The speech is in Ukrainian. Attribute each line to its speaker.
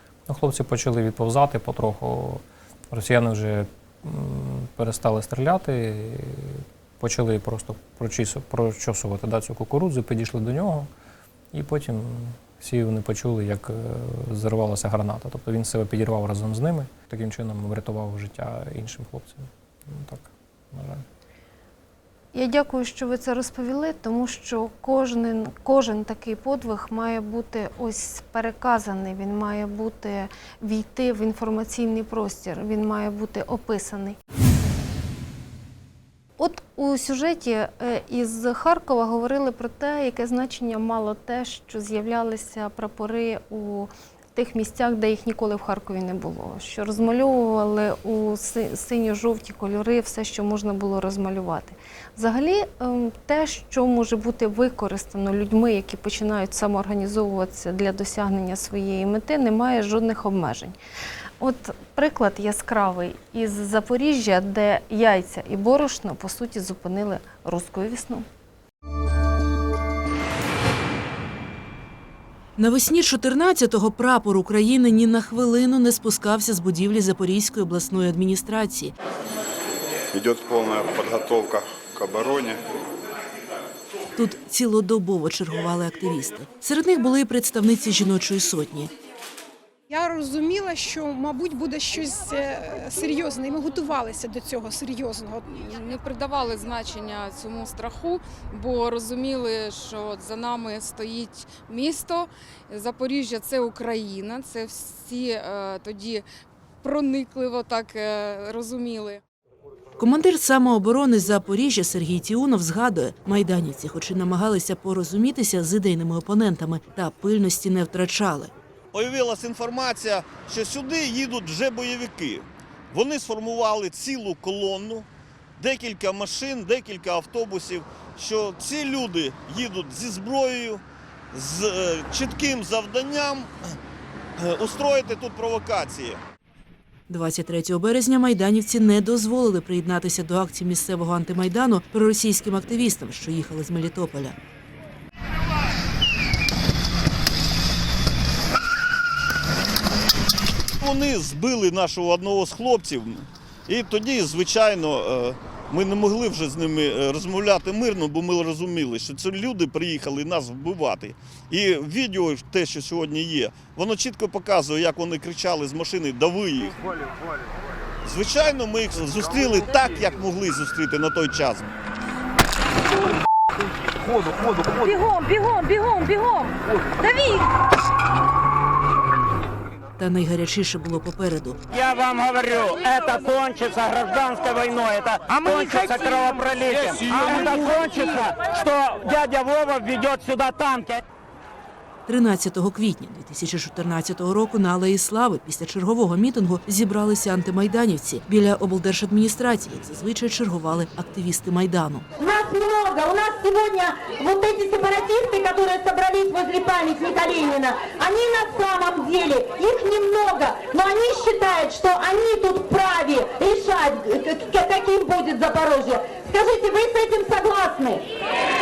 Speaker 1: Ну, хлопці почали відповзати потроху. Росіяни вже перестали стріляти, почали просто прочосувати да, цю кукурудзу, підійшли до нього, і потім всі вони почули, як е, зірвалася граната. Тобто він себе підірвав разом з ними, таким чином врятував життя іншим хлопцям. Ну, так, на жаль.
Speaker 2: Я дякую, що ви це розповіли, тому що кожен, кожен такий подвиг має бути ось переказаний, він має бути війти в інформаційний простір, він має бути описаний. От у сюжеті е, із Харкова говорили про те, яке значення мало те, що з'являлися прапори у тих місцях, де їх ніколи в Харкові не було. Що розмальовували у си- синьо-жовті кольори все, що можна було розмалювати. Взагалі, ем, те, що може бути використано людьми, які починають самоорганізовуватися для досягнення своєї мети, не має жодних обмежень. От приклад яскравий із Запоріжжя, де яйця і борошно по суті зупинили руську весну.
Speaker 3: Навесні 14-го прапор України ні на хвилину не спускався з будівлі Запорізької обласної адміністрації.
Speaker 4: Йде повна підготовка к обороні.
Speaker 3: Тут цілодобово чергували активісти. Серед них були і представниці жіночої сотні.
Speaker 5: Я розуміла, що, мабуть, буде щось е, серйозне, і ми готувалися до цього серйозного.
Speaker 6: не придавали значення цьому страху, бо розуміли, що за нами стоїть місто. Запоріжжя це Україна. Це всі е, тоді проникливо так е, розуміли.
Speaker 3: Командир самооборони Запоріжжя Сергій Тіунов згадує, майданівці, хоч і намагалися порозумітися з ідейними опонентами, та пильності не втрачали.
Speaker 7: Появилася інформація, що сюди їдуть вже бойовики. Вони сформували цілу колонну, декілька машин, декілька автобусів. Що ці люди їдуть зі зброєю, з е, чітким завданням е, устроїти тут провокації.
Speaker 3: 23 березня майданівці не дозволили приєднатися до акції місцевого антимайдану проросійським активістам, що їхали з Мелітополя.
Speaker 7: Вони збили нашого одного з хлопців, і тоді, звичайно, е, ми не могли вже з ними е, розмовляти мирно, бо ми розуміли, що це люди приїхали нас вбивати. І відео, те, що сьогодні є, воно чітко показує, як вони кричали з машини Дави їх. Звичайно, ми їх зустріли так, як могли зустріти на той час.
Speaker 8: Бігом, бігом, бігом, бігом! Давіть!
Speaker 3: Та найгарячіше було попереду.
Speaker 8: Я вам говорю, це кончиться гражданська війною, це кончиться кровопролиттям. А це кончиться, що дядя Вова введе сюди танки.
Speaker 3: 13 квітня 2014 року на Алеї Слави після чергового мітингу зібралися антимайданівці біля облдержадміністрації. Зазвичай чергували активісти майдану.
Speaker 9: Нас много. У нас сьогодні вот эти сепаратисти, які собрались возле пам'ятника Леніна, вони на самом деле їх немного, но вони вважають, що вони тут праві рішать, яким буде Запорожжя. Скажите, ви з этим согласны?